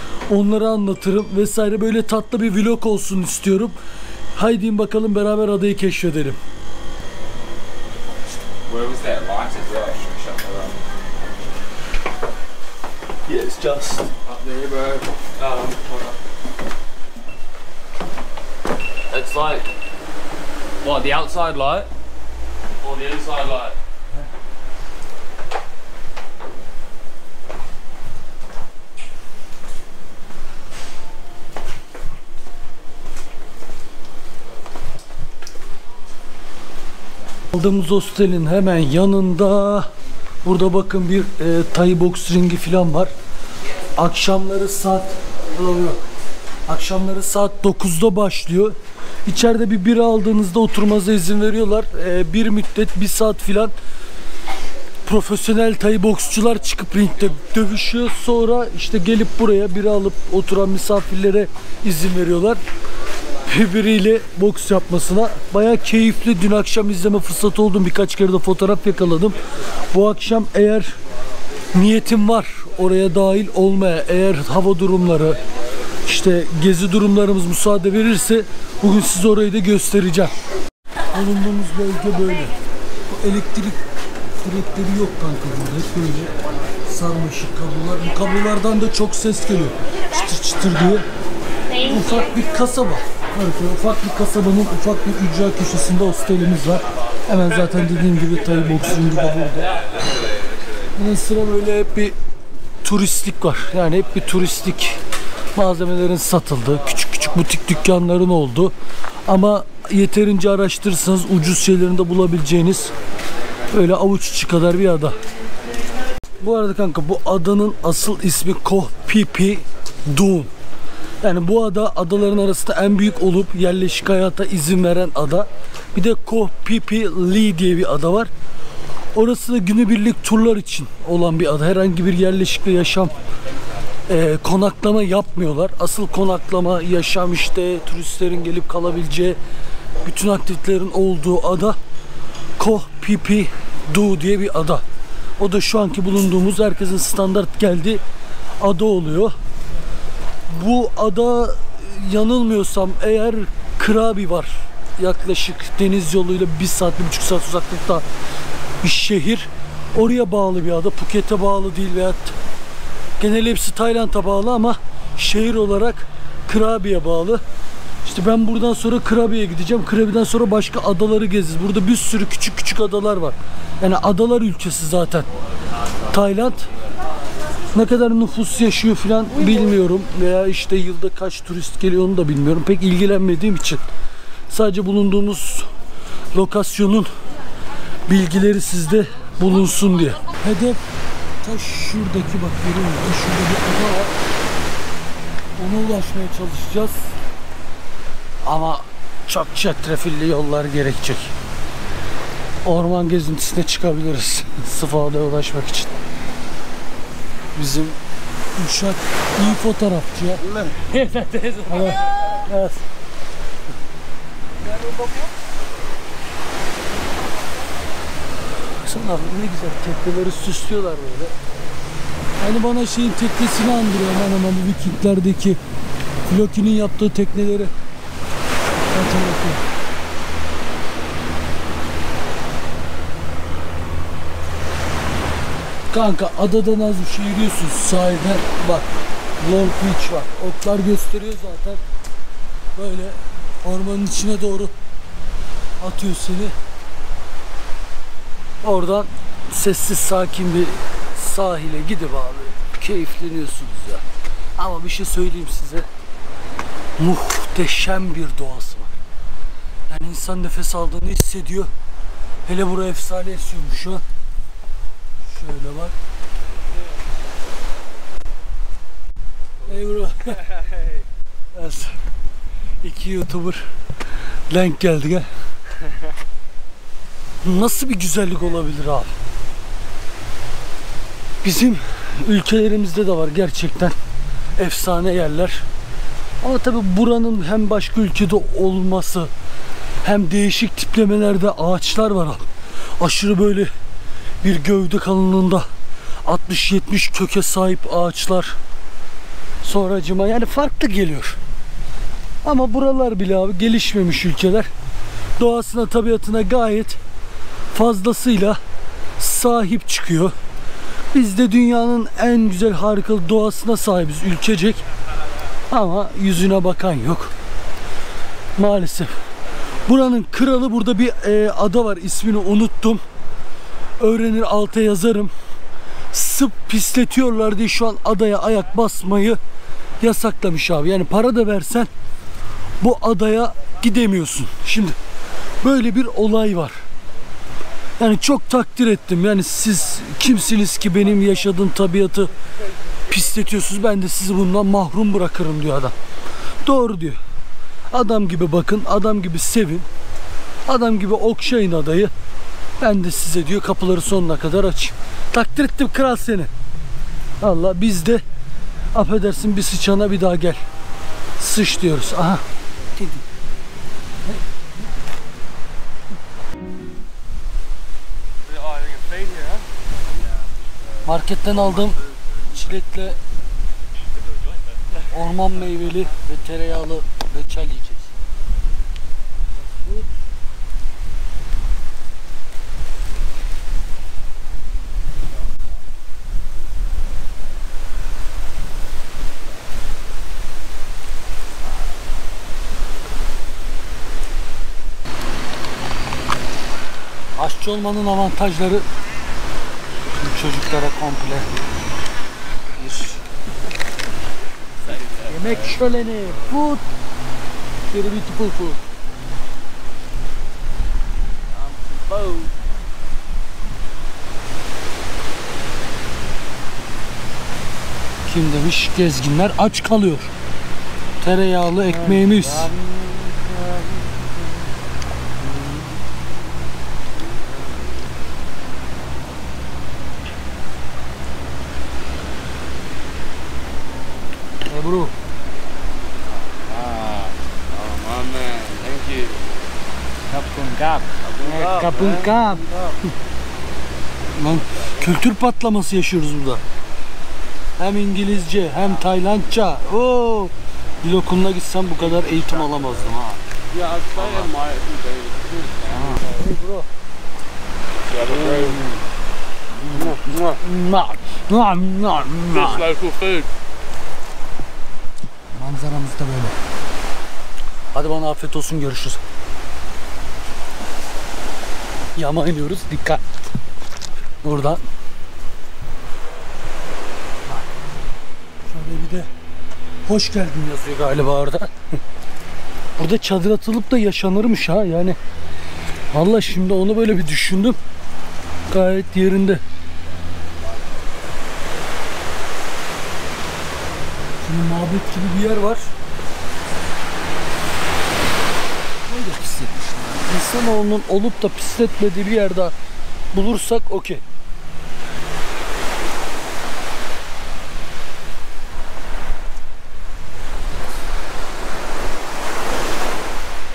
Onları anlatırım vesaire. Böyle tatlı bir vlog olsun istiyorum. Haydi bakalım beraber adayı keşfedelim. Where was that light as well? Shut that up? Yes, just. Up there, bro. Um. It's like, what, the outside light? Or the inside light? Aldığımız hostelin hemen yanında burada bakın bir e, Thai box ringi falan var. Akşamları saat akşamları saat 9'da başlıyor. İçeride bir bira aldığınızda oturmanıza izin veriyorlar. E, bir müddet bir saat filan profesyonel Thai boksçular çıkıp ringde dövüşüyor. Sonra işte gelip buraya bira alıp oturan misafirlere izin veriyorlar birbiriyle boks yapmasına. Baya keyifli. Dün akşam izleme fırsatı oldum. Birkaç kere de fotoğraf yakaladım. Bu akşam eğer niyetim var oraya dahil olmaya, eğer hava durumları, işte gezi durumlarımız müsaade verirse bugün size orayı da göstereceğim. Bulunduğumuz bölge böyle. Bu elektrik direkleri yok kanka burada. Hep böyle sarmaşık kablolar. Bu kablolardan da çok ses geliyor. Çıtır çıtır diye. Ufak bir kasaba. Evet, ufak bir kasabanın ufak bir ücra köşesinde hostelimiz var. Hemen zaten dediğim gibi box ringi de burada. Bunun sıra böyle hep bir turistlik var. Yani hep bir turistlik malzemelerin satıldığı, küçük küçük butik dükkanların olduğu ama yeterince araştırırsanız ucuz şeylerini de bulabileceğiniz böyle avuç içi kadar bir ada. Bu arada kanka bu adanın asıl ismi Koh Phi Dun. Yani bu ada adaların arasında en büyük olup yerleşik hayata izin veren ada. Bir de Koh Phi Lee diye bir ada var. Orası da günübirlik turlar için olan bir ada. Herhangi bir yerleşik ve yaşam e, konaklama yapmıyorlar. Asıl konaklama, yaşam işte turistlerin gelip kalabileceği bütün aktivitelerin olduğu ada Koh Phi Du diye bir ada. O da şu anki bulunduğumuz herkesin standart geldiği ada oluyor. Bu ada yanılmıyorsam eğer Krabi var. Yaklaşık deniz yoluyla bir saat, bir buçuk saat uzaklıkta bir şehir. Oraya bağlı bir ada. Phuket'e bağlı değil veya genel hepsi Tayland'a bağlı ama şehir olarak Krabi'ye bağlı. İşte ben buradan sonra Krabi'ye gideceğim. Krabi'den sonra başka adaları gezeceğiz. Burada bir sürü küçük küçük adalar var. Yani adalar ülkesi zaten. Tayland ne kadar nüfus yaşıyor falan bilmiyorum veya işte yılda kaç turist geliyor onu da bilmiyorum. Pek ilgilenmediğim için sadece bulunduğumuz lokasyonun bilgileri sizde bulunsun diye. Hedef ta şuradaki bak görüyor musun? Şurada bir ada var. Ona ulaşmaya çalışacağız. Ama çok çetrefilli yollar gerekecek. Orman gezintisine çıkabiliriz. Sıfada'ya ulaşmak için. Bizim Uşak iyi fotoğrafçı ya. evet, evet. Baksana ne güzel tekneleri süslüyorlar böyle. Hani bana şeyin teknesini andırıyor hemen hemen bu Vikinglerdeki Floki'nin yaptığı tekneleri hatırlatıyor. Kanka adadan az bir şey yürüyorsun sahilden bak Long Beach var. Otlar gösteriyor zaten. Böyle ormanın içine doğru atıyor seni. Oradan sessiz sakin bir sahile gidip abi keyifleniyorsunuz ya. Ama bir şey söyleyeyim size. Muhteşem bir doğası var. Yani insan nefes aldığını hissediyor. Hele buraya efsane esiyormuş şu an. Şöyle bak. Hey bro. evet. İki YouTuber denk geldi gel. nasıl bir güzellik olabilir abi? Bizim ülkelerimizde de var gerçekten efsane yerler. Ama tabi buranın hem başka ülkede olması hem değişik tiplemelerde ağaçlar var. Aşırı böyle bir gövde kalınlığında 60-70 köke sahip ağaçlar. Sonracıma yani farklı geliyor. Ama buralar bile abi gelişmemiş ülkeler. Doğasına tabiatına gayet fazlasıyla sahip çıkıyor. Biz de dünyanın en güzel harikalı doğasına sahibiz ülkecek. Ama yüzüne bakan yok. Maalesef. Buranın kralı burada bir e, ada var. ismini unuttum. Öğrenir alta yazarım. Sıp pisletiyorlar diye şu an adaya ayak basmayı yasaklamış abi. Yani para da versen bu adaya gidemiyorsun. Şimdi böyle bir olay var. Yani çok takdir ettim. Yani siz kimsiniz ki benim yaşadığım tabiatı pisletiyorsunuz. Ben de sizi bundan mahrum bırakırım diyor adam. Doğru diyor. Adam gibi bakın, adam gibi sevin. Adam gibi okşayın adayı. Ben de size diyor kapıları sonuna kadar açayım. Takdir ettim kral seni. Allah biz de affedersin bir sıçana bir daha gel. Sıç diyoruz. Aha. Marketten aldığım çilekle orman meyveli ve tereyağlı reçel yiyeceğiz. Aşçı olmanın avantajları çocuklara komple bir yemek şöleni, food, very beautiful food. Kim demiş gezginler aç kalıyor. Tereyağlı ekmeğimiz. Hey bro. Ah, oh my man, thank you. Kapungkap. Kapın kap. Lan kültür patlaması yaşıyoruz burada. Hem İngilizce hem Taylandça. Oo. Dil okuluna gitsem bu kadar eğitim alamazdım ha. Yeah, I'd say it might be Hey bro. Just local food. Manzaramız da böyle. Hadi bana afiyet olsun görüşürüz. Yama iniyoruz dikkat. Buradan. Şöyle bir de hoş geldin yazıyor galiba orada. Burada çadır atılıp da yaşanırmış ha yani. Valla şimdi onu böyle bir düşündüm. Gayet yerinde. Şimdi mabet gibi bir yer var. Böyle İnsanoğlunun olup da pisletmediği bir yerde bulursak okey.